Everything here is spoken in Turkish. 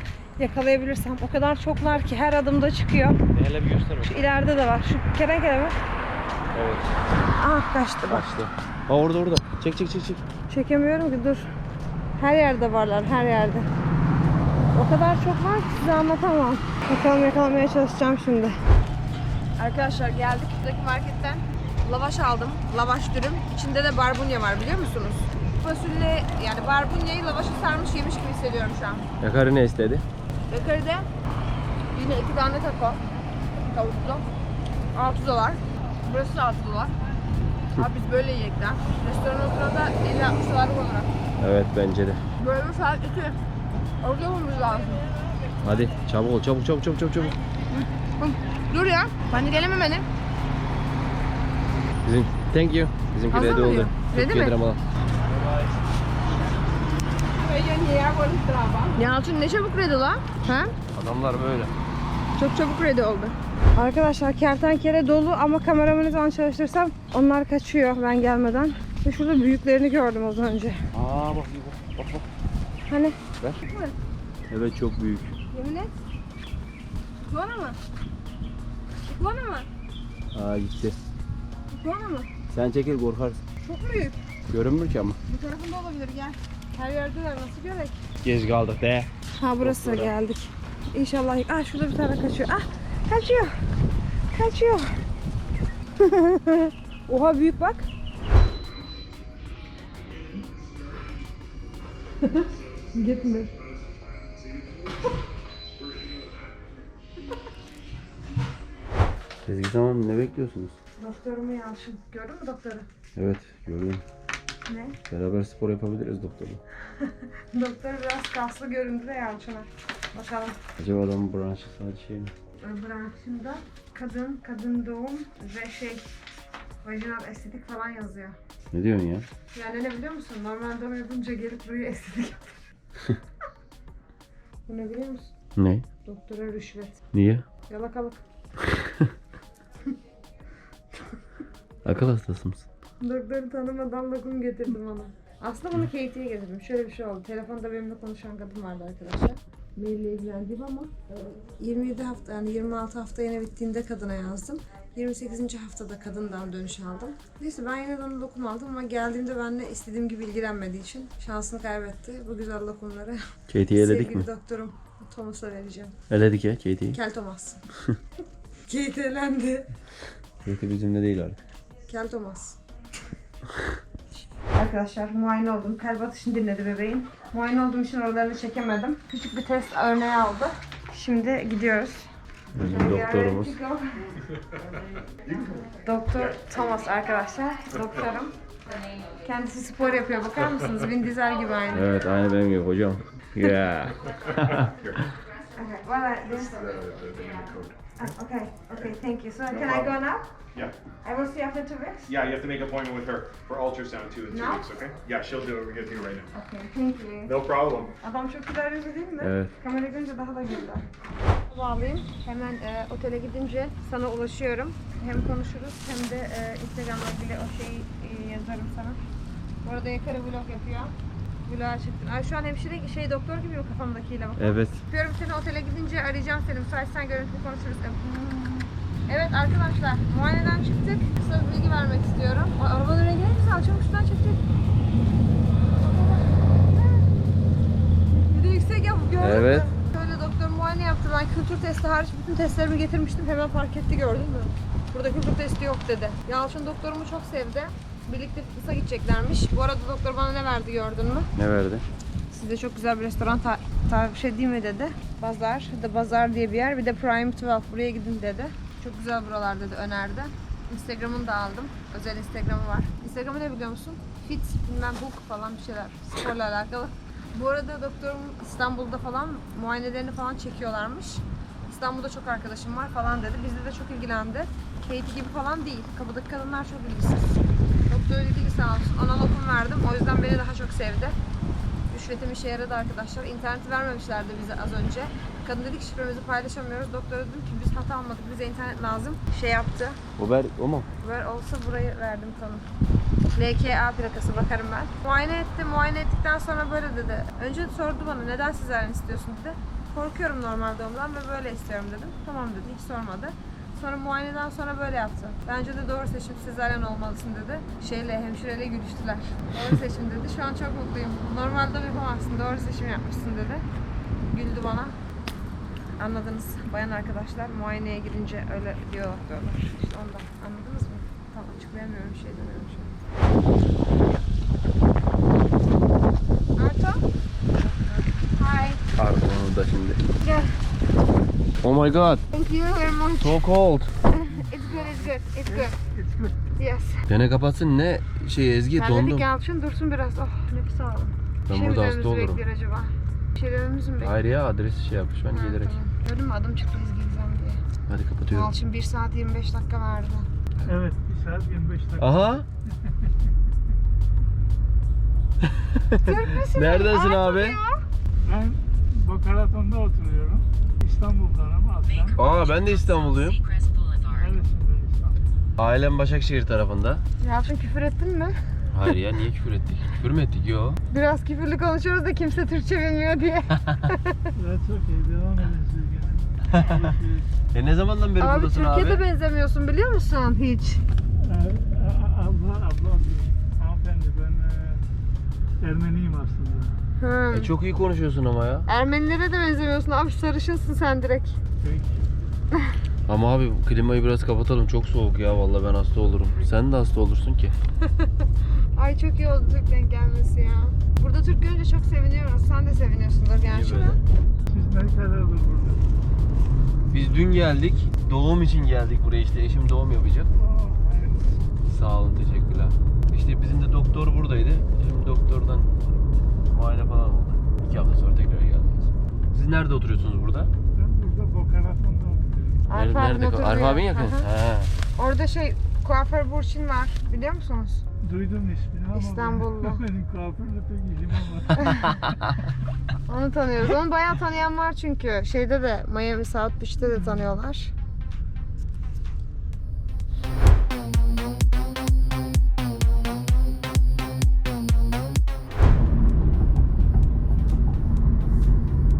Yakalayabilirsem. O kadar çoklar ki her adımda çıkıyor. Hele bir göster bakalım. İleride de var. Şu kertenkele mi? Evet. Ah kaçtı bak. Kaçtı. Ha orada orada. Çek çek çek çek. Çekemiyorum ki dur. Her yerde varlar her yerde. O kadar çok var ki size anlatamam. Bakalım yakalamaya çalışacağım şimdi. Arkadaşlar geldik buradaki marketten. Lavaş aldım. Lavaş dürüm. İçinde de barbunya var biliyor musunuz? Fasulye yani barbunyayı lavaşı sarmış yemiş gibi hissediyorum şu an. Yakarı ne istedi? Bakarı'da yine iki tane taco. Tavuklu. 6 dolar. Burası da 6 dolar. Abi biz böyle yiyek lan. Restoran oturanda 50-60 dolar olur. Evet bence de. Böyle bir saat iki. Orada lazım. Hadi çabuk ol çabuk çabuk çabuk çabuk. çabuk. Hı, Dur ya. Ben de gelemem beni. Bizim thank you. Bizimki Hazır ready mı oldu. diyor? Ready mi? drama. Yalçın ne çabuk ready lan? Ha? Adamlar böyle. Çok çabuk ready oldu. Arkadaşlar kertenkele dolu ama kameramı ne zaman çalıştırsam onlar kaçıyor ben gelmeden. Ve şurada büyüklerini gördüm az önce. Aa bak bak bak. Hani Ver. Evet çok büyük. yemin et. İguana mı? İguana mı? Aa gitti. İguana mı? Sen çekil korkarsın. Çok büyük. Görünmür ki ama. Bu tarafında olabilir gel. Her yerdeler nasıl görek? Gez kaldık de. Ha burası geldik. İnşallah. Ah şurada bir tane kaçıyor. Ah kaçıyor. Kaçıyor. Oha büyük bak. Gitme. Sezgi tamam ne bekliyorsunuz? Doktorumu Yalçın. Gördün mü doktoru? Evet gördüm. Ne? Beraber spor yapabiliriz doktorla. Doktor biraz kaslı göründü de Yalçın'a. Bakalım. Acaba adamın branşı sadece şey mi? Branşında kadın, kadın doğum ve şey vajinal estetik falan yazıyor. Ne diyorsun ya? Yani ne biliyor musun? Normal doğum yapınca gelip buraya estetik yapıyor. Bu ne biliyor musun? Ne? Doktora rüşvet. Niye? Yalakalık. Akıl hastası mısın? Doktoru tanımadan lokum getirdim ona. Aslında bunu Katie'ye getirdim. Şöyle bir şey oldu. Telefonda benimle konuşan kadın vardı arkadaşlar. Maille ilgilendiğim ama 27 hafta yani 26 hafta yine bittiğinde kadına yazdım. 28. haftada kadından dönüş aldım. Neyse ben yine de ona lokum aldım ama geldiğimde benimle istediğim gibi ilgilenmediği için şansını kaybetti. Bu güzel lokumları Katie'yi eledik sevgili mi? doktorum Thomas'a vereceğim. Eledik ya Katie'yi. Kel Thomas. Kate elendi. Katie bizimle değil artık. Kel Thomas. Arkadaşlar muayene oldum. Kalp atışını dinledi bebeğin. Muayene olduğum için oralarını çekemedim. Küçük bir test örneği aldı. Şimdi gidiyoruz. Bizim doktorumuz. Doktor Thomas arkadaşlar. Doktorum. Kendisi spor yapıyor. Bakar mısınız? Vin Diesel gibi aynı. Evet aynı benim gibi hocam. Yeah. Okay, well. Ah, okay, okay, thank you. So can I go now? Yeah. I will see after two weeks. Yeah, you have to make an appointment with her for ultrasound too in two No? weeks, okay? Yeah, she'll do it. We're gonna do it right now. Okay, thank you. No problem. Adam çok güzel yüzü değil mi? Evet. Kamera görünce daha da güzel. Bağlayayım. Hemen e, otele gidince sana ulaşıyorum. Hem konuşuruz hem de e, Instagram'la ilgili o şeyi e, yazarım sana. Bu arada yakarı vlog yapıyor. Çıktın. Ay şu an hemşire şey doktor gibi mi kafamdakiyle bak. Evet. Öpüyorum seni otele gidince arayacağım seni. Müsaitsen görüntülü konuşuruz. Evet arkadaşlar muayeneden çıktık. Kısa bir bilgi vermek istiyorum. Rengi ne güzel. Çabuk şuradan çekecek. Bir de yüksek yap. Gördün Evet. Şöyle doktor muayene yaptı. Ben kültür testi hariç bütün testlerimi getirmiştim. Hemen fark etti gördün mü? Burada kültür testi yok dedi. Yalçın doktorumu çok sevdi. Birlikte fitness'a gideceklermiş. Bu arada doktor bana ne verdi gördün mü? Ne verdi? Size çok güzel bir restoran ta- tarif şey değil mi dedi. Bazar, The Bazar diye bir yer. Bir de Prime 12 buraya gidin dedi. Çok güzel buralar dedi, önerdi. Instagram'ını da aldım. Özel Instagram'ı var. Instagram'ı ne biliyor musun? Fit, bilmem hook falan bir şeyler. Sporla alakalı. Bu arada doktorum İstanbul'da falan muayenelerini falan çekiyorlarmış. İstanbul'da çok arkadaşım var falan dedi. Bizde de çok ilgilendi. Katie gibi falan değil. Kapıdaki kadınlar çok ilgisiz. Doktor ilgili sağ olsun. Ona lokum verdim. O yüzden beni daha çok sevdi. Rüşvetim işe yaradı arkadaşlar. İnterneti vermemişlerdi bize az önce. Kadın dedi ki şifremizi paylaşamıyoruz. Doktora dedim ki biz hata almadık. Bize internet lazım. Şey yaptı. Uber o mu? Ver olsa burayı verdim tanım. LKA plakası bakarım ben. Muayene etti. Muayene ettikten sonra böyle dedi. Önce sordu bana neden sezaryen istiyorsun dedi. Korkuyorum normal doğumdan ve böyle istiyorum dedim. Tamam dedi. Hiç sormadı. Sonra muayeneden sonra böyle yaptı. Bence de doğru seçim sezaryen olmalısın dedi. Şeyle hemşireyle gülüştüler. Doğru seçim dedi. Şu an çok mutluyum. Normalde yapamazsın. Doğru seçim yapmışsın dedi. Güldü bana. Anladınız bayan arkadaşlar muayeneye gidince öyle diyor doktorlar. İşte ondan anladınız mı? Tam açıklayamıyorum şey demiyorum şu an. Arto? Hi. Arkamda da şimdi. Gel. Oh my god. Thank you very much. So cold. It's good, it's good, it's good. It's good. Yes. Gene kapatsın ne şey Ezgi Ben dondum. dedik Yalçın dursun biraz. Oh nefes aldım. Ben şey burada hasta olurum. bekliyor acaba? Bir şey dememizi mi bekliyor? Hayır ya adresi şey yapmış ben Ha, gelerek. tamam. Gördün mü adım çıktı biz gideceğim diye. Hadi kapatıyorum. Yalçın 1 saat 25 dakika verdi. Evet, 1 saat 25 dakika. Aha. Neredesin abi? ya. Ben Bokaraton'da oturuyorum. İstanbul'dan ama aslen. Aa ben de İstanbulluyum. Neresinden İstanbul? Ailem Başakşehir tarafında. Yalçın küfür ettin mi? Hayır ya niye küfür ettik? Küfür mü ettik? Yo. Biraz küfürlü konuşuyoruz da kimse Türkçe bilmiyor diye. Evet çok iyi. Devam edin siz gene. Görüşürüz. E ne zamandan beri abi buradasın Türkiye'de abi? benzemiyorsun biliyor musun hiç? Ee, a- abla, abla diyor. Hanımefendi ben e, Ermeniyim aslında. Hı. E çok iyi konuşuyorsun ama ya. Ermenilere de benzemiyorsun abi sarışınsın sen direkt. Peki. Ama abi klimayı biraz kapatalım. Çok soğuk ya vallahi ben hasta olurum. Sen de hasta olursun ki. Ay çok iyi oldu Türk denk gelmesi ya. Burada Türk görünce çok seviniyoruz. Sen de seviniyorsundur gerçi de. Siz ne kadardır burada? Biz dün geldik. Doğum için geldik buraya işte. Eşim doğum yapacak. Sağ olun teşekkürler. İşte bizim de doktor buradaydı. Şimdi doktordan muayene falan oldu. İki hafta sonra tekrar geleceğiz. Siz nerede oturuyorsunuz burada? Ben burada Bokaraton'da oturuyorum. Arif abinin nerede? oturduğu Arif yer. abin yakın. Hı hı. He. Orada şey kuaför Burçin var biliyor musunuz? Duydum ismini ama İstanbullu. benim, benim kuaförle pek ilgim olmadı. Onu tanıyoruz. Onu bayağı tanıyan var çünkü. Şeyde de Miami South Beach'te de tanıyorlar.